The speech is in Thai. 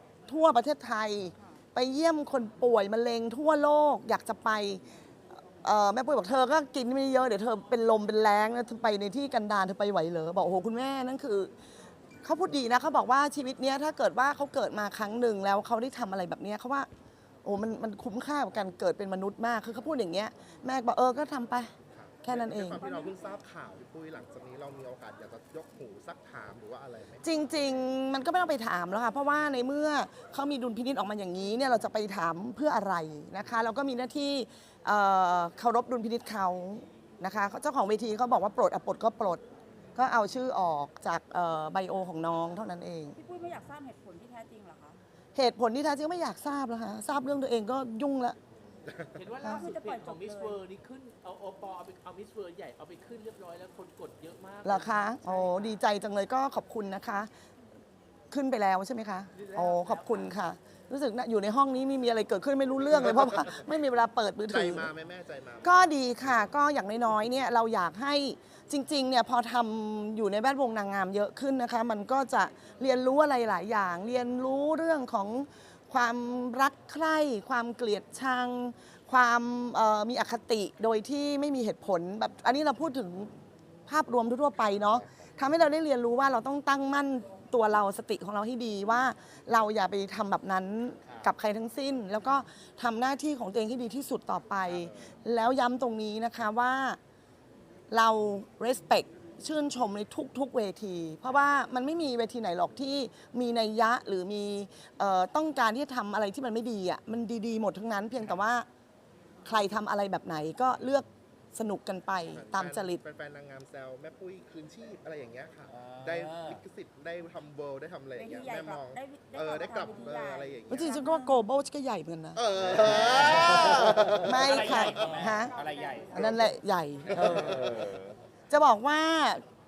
ทั่วประเทศไทย ไปเยี่ยมคนป่วยมะเร็งทั่วโลกอยากจะไปแม่ปุ้ยบอกเธอก็กินไม่เยอะเดี๋ยวเธอเป็นลมเป็นแรงนะเธอไปในที่กันดารเธอไปไหวเหรอบอกโอ้โหคุณแม่นั่นคือเขาพูดดีนะเขาบอกว่าชีวิตเนี้ยถ้าเกิดว่าเขาเกิดมาครั้งหนึ่งแล้วเขาได้ทำอะไรแบบเนี้ยเขาว่าโอ้มันมันคุ้มค่ากับการเกิดเป็นมนุษย์มากคือเขาพูดอย่างเงี้ยแม่บอกเออก็ทำไป แค่นั้นเอง ด้วยความที่เราเพิ่งทราบข่าวพี่ปุ้ยหลังจากนี้เรามีโอกาสอยากจะยกหูซักถามหรือว่าอะไรไหมจริง ๆ มันก็ไม่ต้องไปถามแล้วค่ะ เพราะว่าในเมื่อเขามีดุลพินิจออกมาอย่างนี้เนี่ยเราจะไปถามเพื่ออะไรนะคะเราก็มีหน้าที่เอ่อเคารพดุลพินิจเขานะคะเจ้าของเวทีเขาบอกว่าปลดอะปลดก็ปลด ก็เอาชื่อออกจากเอ่อไบโอของน้องเท่านั้นเอง พี่ปุ้ยไม่อยากทราบเหตุผลที่แท้จริงเหรอคะ เหตุผลที่แท้จริงไม่อยากทราบแล้วค่ะทราบเรื่องตัวเองก็ยุ่งละ เห็นว่าล่าสุดเพจของมิสเวอร์นี่ขึ้นเอาโอปอล์เอาไปเอามิสเวอร์ใหญ่เอาไปขึ้นเรียบร้อยแล้วคนกดเยอะมากเหรอคะโอ้ดีใจจังเลยก็ขอบคุณนะคะ ขึ้นไปแล้วใช่ไหมคะโอ้ขอบคุณค่ะ รู้สึกนะอยู่ในห้องนี้ไม่มีอะไรเกิดขึ้นไม่รู้เรื่องเลยเพราะว่าไม่มีเวลาเปิดมือใจถือ มาไหมแม่ใจมาไหมก็ดีค่ะก็อย่างน้อยๆเนี่ยเราอยากให้จริงๆเนี่ยพอทำอยู่ในแวดวงนางงามเยอะขึ้นนะคะ มันก็จะเรียนรู้อะไรหลายอย่าง เรียนรู้เรื่องของ ความรักใคร่ความเกลียดชัง ความเอ่อมีอคติโดยที่ไม่มีเหตุผลแบบอันนี้เราพูดถึงภาพรวมทั่วๆไปเนาะทำให้เราได้เรียนรู้ว่าเราต้องตั้งมั่นตัวเราสติของเราให้ดีว่าเราอย่าไปทำแบบนั้นกับใครทั้งสิ้น แล้วก็ทำหน้าที่ของตัวเองให้ดีที่สุดต่อไป แล้วย้ำตรงนี้นะคะว่าเรา respect ชื่นชมในทุกๆเวที เพราะว่ามันไม่มีเวทีไหนหรอกที่มีนัยยะหรือมีเอ่อต้องการที่จะทำอะไรที่มันไม่ดีอะมันดีๆหมดทั้งนั้น เพียงแต่ว่าใครทำอะไรแบบไหนก็เลือกสนุกกันไปตามจริตแฟนๆนางงามแซวแม่ปุ้ยคืนชีพอะไรอย่างเงี้ยค่ะอ่าได้ลิขสิทธิ์ได้ทำเวิลด์ได้ทำอะไรอเวย่างทีเงี้ยใหญ่แม่กมลับองได้เออได้กลับทำเวเอทีอใหญ่อะไรอย่างเงี้ยจริงๆฉันก็ว่า global ก็ใหญ่เหมือนกันนะเออไม่ค่ะอะไรใหญ่ฮะอะไรใหญ่อันนั้นแหละใหญ่เออ จะบอกว่า